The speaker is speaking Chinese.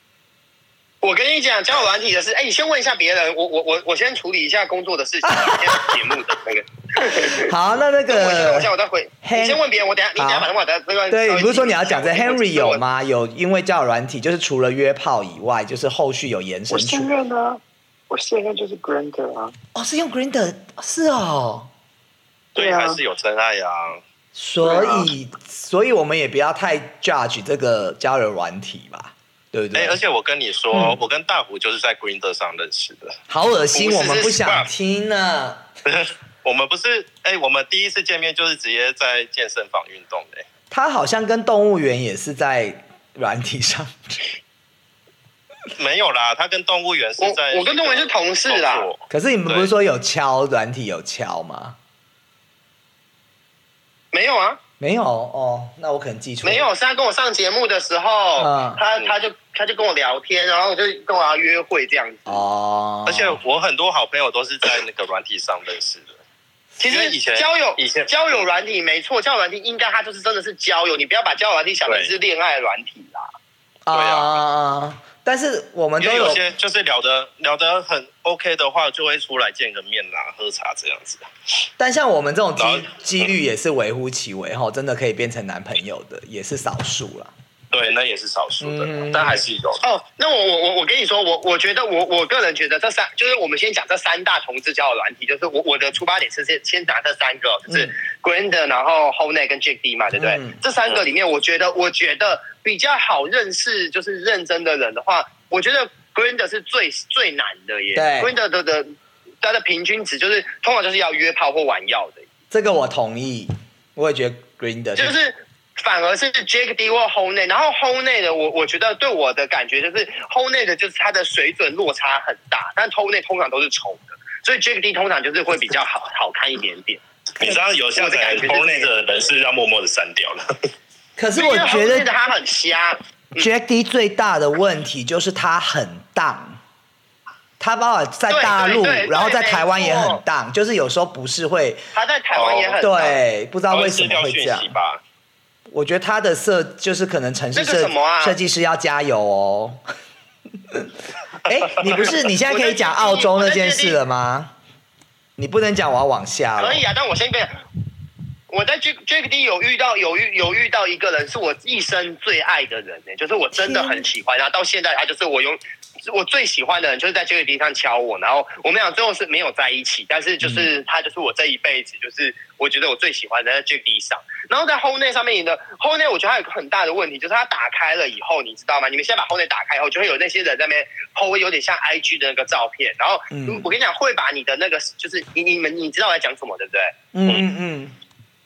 我跟你讲，交友软体的事，哎，你先问一下别人，我我我我先处理一下工作的 事情，今天节目的那个。好，那那我先等一下，我个。再回。呃 Hen- 你先问别人，我等一下，你等一下把电话打这个。对，你不是说你要讲这 Henry 有我？吗？有，因为交友软体就是除了约炮以外，就是后续有延伸我出现任呢、啊？我现任就是 Grander 啊。哦，是用 Grinder，是哦，对，对啊还是有真爱啊。所以，所以我们也不要太 judge 这个交友软体吧，对不哎、对？而且我跟你说，嗯我跟大虎就是在 Grinder 上认识的。 好恶心，不是我们是不想 Scruff 听啊呢。我们不是，哎、我们第一次见面就是直接在健身房运动的、他好像跟动物园也是在软体上， 没有啦，他跟动物园是我在我跟东文是同事啦工作可是你们对不是说有敲软体有敲吗？没有啊，没有哦，那我可能记错。没有，是他跟我上节目的时候，嗯他他就他就跟我聊天，然后我就跟我要约会这样子。哦，而且我很多好朋友都是在那个软体上认识的。其因为实以前交友以前嗯交友软体没错，交友软体应该它就是真的是交友，你不要把交友软体想成对是恋爱软体啦。啊对啊啊，啊但是我们因都为有有些就是聊得聊得很 OK 的话，就会出来见个面啦，喝茶这样子。但像我们这种然后几几率也是微乎其微哈，真的可以变成男朋友的也是少数啦。对，那也是少数的，嗯但还是有。哦，那我我我我跟你说，我我觉得我我个人觉得这三，就是我们先讲这三大同志交友软体，就是我我的出发点是先先拿这三个，就是嗯 Grinder，然后 h o n e 跟 Jack D 嘛，对不对？嗯这三个里面，我觉得我觉得比较好认识，就是认真的人的话，我觉得 Grinder 是最最难的耶。对 Grinder 的的它的平均值就是通常就是要约炮或玩药的，这个我同意，我也觉得 Green 的就是反而是 Jack D 或 Home 内，然后 Home 内的我我觉得对我的感觉就是 Home 内的就是它的水准落差很大，但 Home 内通常都是丑的，所以 Jack D 通常就是会比较好好看一点点。你知道有下载我的感觉就是 Hornet 的人是要默默的删掉了。可是我觉因为 Home 内得的他很瞎， Jack D 最大的问题就是他很荡，他把我在大陆，对对对然后在台湾也没很错荡，就是有时候不是会他在台湾也很、，哦哦对，不知道为什撕么掉会这讯样息。 吧。我觉得他的设就是可能城市那个设什么啊设计师要加油哦。 哎，你不是你现在可以讲澳洲那件事了吗？你不能讲我要往下了可。以啊，但我先跟你讲。我在 Jack Jack D 有遇到有遇有遇到一个人，是我一生最爱的人呢、欸就是我真的很喜欢他，到现在他就是我用我最喜欢的人，就是在 Jack D 上敲我，然后我们俩最后是没有在一起，但是就是、他就是我这一辈子，就是我觉得我最喜欢的在 Jack D 上，然后在 h o n e 上面，你的 h o n e 我觉得它有一个很大的问题，就是它打开了以后，你知道吗？你们现在把 h o n e 打开以后，就会有那些人在那边 po 有点像 IG 的那个照片，然后、嗯我跟你讲，会把你的那个就是你你们你知道我在讲什么对不对？嗯嗯